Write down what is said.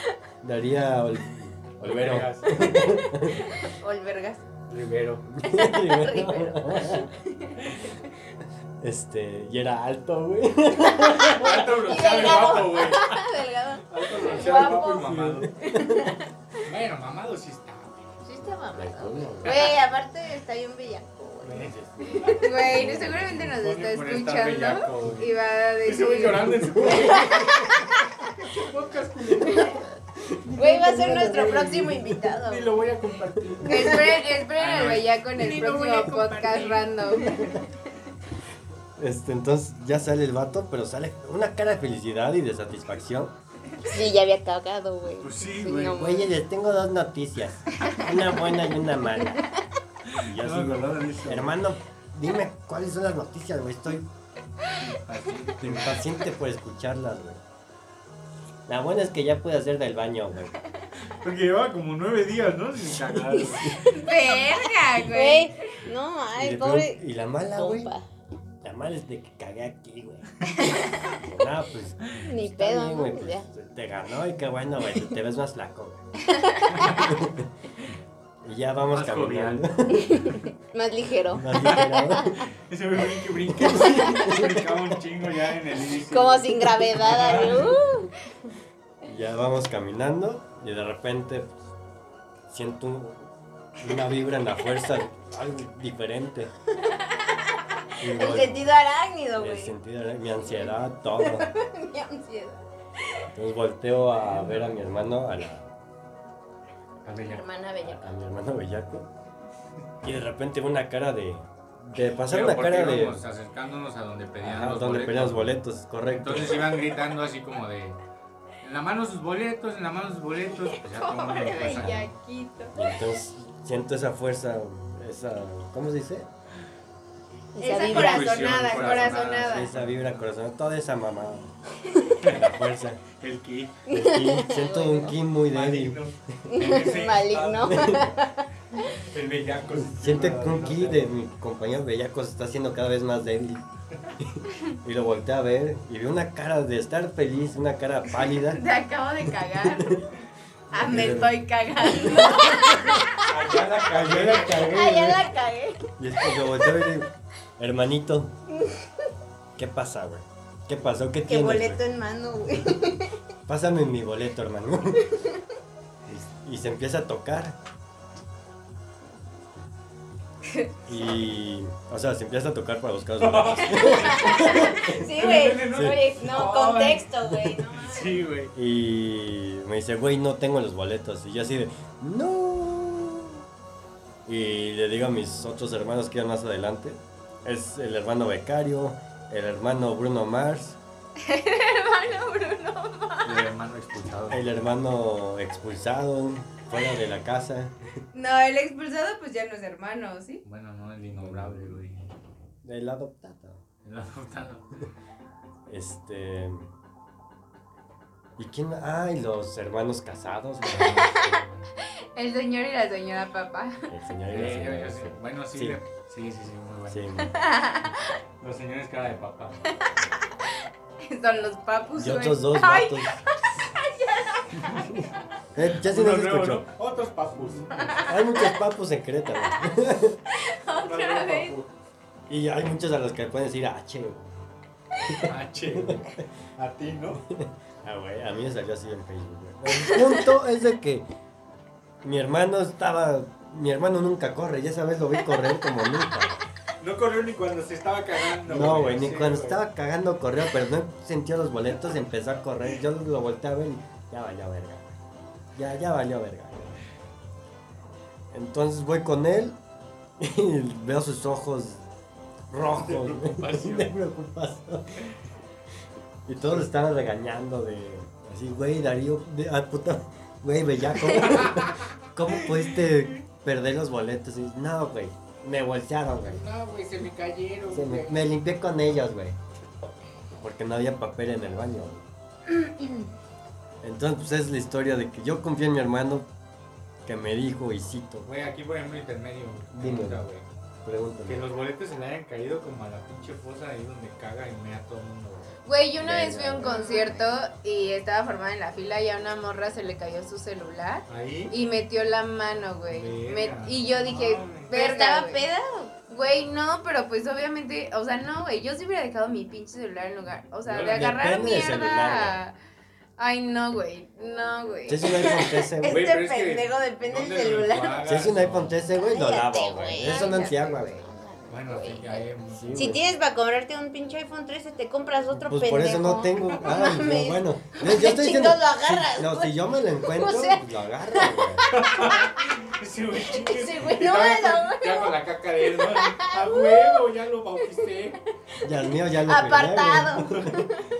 Daría Ol- Olvero. Vegas. Olvergas. Rivero. Ah, Olvero. este, y era alto, güey. Alto bronceado y delgado. guapo, güey. Delgado. Alto bronceado y Guapo. guapo y mamado. Bueno, mamado sí está. Sí está Me mamado. acuerdo, güey. Güey, aparte está bien bellaco, güey. Pues Güey, seguramente nos está Pone por estar escuchando. bellaco, güey. Y va a Ese güey llorando decir. en su Qué podcast, culero. Güey, va a ser nuestro próximo invitado. Ni lo voy a compartir. Esperen, esperen Ah, al no. bellaco en el Ni lo voy a próximo podcast compartir. random. Este, entonces ya sale el vato, pero sale una cara de felicidad y de satisfacción. Sí, ya había cagado, güey. Pues sí, Sí, güey. no, Oye, les tengo dos noticias. Una buena y una mala. Y yo No, así, no, no, no, este no. hermano, dime cuáles son las noticias, güey. Estoy impaciente por escucharlas, güey. La buena es que ya pude hacer del baño, güey. Porque llevaba como nueve días, ¿no? Sin cagar. güey. Verga, güey. Güey, Y no mames, le pobre. pregunto, "¿Y la mala, güey? Compa. La mala es de que cagué aquí, güey. Nada, pues. Ni está pedo, bien, ¿no? güey, Pues pues, ya. Te ganó y qué bueno, güey. Te ves más flaco, güey. y ya vamos Más caminando. Más ligero. Más ligero. Ese güey brinque, brinque. sí. Brincaba un chingo ya en el inicio. Como sin gravedad, Ari. Uh. Ya vamos caminando y de repente pues, siento un- una vibra en la fuerza, algo diferente. Y El voy- sentido arácnido, el güey. sentido de mi ansiedad, todo. Mi ansiedad. Entonces volteo a ver a mi hermano, a, la- A ver, ya. Hermana a bellaco. mi hermano bellaco, y de repente veo una cara de. de pasar Pero una porque cara de. íbamos acercándonos a donde pedían Ajá, los donde boletos. pedían los boletos, correcto. Entonces iban gritando así como de en la mano sus boletos, en la mano sus boletos, pues ya todo el mundo Pobre empieza. bellaquito. Y entonces siento esa fuerza, esa. ¿Cómo se dice? Esa Esa vibra. corazonada, Intuición, corazonada. Esa vibra corazón, toda esa mamada. La fuerza. El ki El ki, siento un ki muy débil. maligno. Ese- Maligno. El bellaco. Siento que un ki de mi compañero bellaco se está haciendo cada vez más débil. Y lo volteé a ver y vi una cara de estar feliz, una cara pálida. Te acabo de cagar. Ah, me estoy cagando. Allá la Yo calle. la cagué, Ah, ya güey. la cagué. Y es que lo volteé a ver y digo, hermanito, ¿qué pasa, güey? ¿Qué pasó? ¿Qué Qué tienes? güey? boleto en mano, güey. Pásame mi boleto, hermano. Y, y se empieza a tocar. Y. O sea, se empieza a tocar para buscar los boletos. Sí, güey. Oye, no, contexto, güey. No mames. Sí, güey. Y me dice, güey, no tengo los boletos. Y yo así de, no. Y le digo a mis otros hermanos que iban más adelante. Es el hermano Becario, el hermano Bruno Mars, Hermano Bruno. El hermano expulsado. el hermano expulsado, fuera de la casa. No, el expulsado pues ya no es hermano, ¿sí? Bueno, no, el innombrable, güey. El adoptado. El adoptado. Este. ¿Y quién? Ay, los hermanos casados. güey. El señor y la señora papá. El señor y la Eh, señora, yo sí. sí. Bueno, sí. Sí. le- Sí, sí, sí, muy bueno. Sí, Los señores cara de papá. Son los papus. Y güey. otros dos Ay, vatos. Eh, ya se Uno nos nuevo, escuchó. ¿no? Otros papus. Hay muchos papos en Querétaro. otra vez. Y hay muchos a los que le pueden decir H. güey. H, güey. Ah, A ti, ¿no? Ah, güey, a mí me salió así en Facebook. güey. El punto es de que mi hermano estaba. Mi hermano nunca corre, ya sabes, lo vi correr como nunca. No corrió ni cuando se estaba cagando. No, güey, ni Sí, cuando güey. estaba cagando corrió, pero no sentía los boletos y empezó a correr. Yo lo volteé a ver y ya valió verga. Ya, ya valió verga. Entonces voy con él y veo sus ojos rojos. De güey, preocupación. de preocupación. Y todos lo estaban regañando de así, güey, Darío, de, ah, puta, güey, bellaco. ¿Cómo pudiste perder los boletos? Y, no, güey, me bolsearon, güey. No, güey, se me cayeron. Se me, güey. me limpié con ellos, güey. Porque no había papel en el baño. Entonces, pues es la historia de que yo confié en mi hermano que me dijo, y cito, Güey, aquí por ejemplo intermedio, güey. Dime. Pregunta, güey. pregúntame. Que los boletos se le hayan caído como a la pinche fosa ahí donde caga y mea todo el mundo, güey. Güey, yo una vez fui Venga, a un güey. concierto y estaba formada en la fila y a una morra se le cayó su celular Ahí. y metió la mano, güey. Verga. Me- Y yo dije, Mames. ¿Pero verga, estaba güey. peda? Güey, no, pero pues obviamente, o sea, no, güey, yo sí hubiera dejado mi pinche celular en lugar, o sea, Bueno, de agarrar depende del mierda. celular, Ay, no, güey, no, güey. Si es un iPhone 13, güey. Güey, Este pero es que, pendejo depende del ¿dónde lo celular. enjuagas, Si es un no? iPhone 13, güey, lo Cállate, lavo, güey. güey. Eso no Cállate, enciagua, güey. Bueno, te caemos. Sí, Si güey. tienes para comprarte un pinche iPhone 13, te compras otro Pues pendejo. por eso no tengo. Ah, mames. pero bueno. Yo ¿Dónde estoy chingados diciendo. lo agarras, si- no, güey? si yo me lo encuentro, O sea- pues lo agarro, güey. Ese güey, chingue. Ese güey, Y no, todavía no, con- Ya con la caca de él, ¿no? A huevo, ya lo bauticé. Y al mío ya lo pegué, güey. Apartado.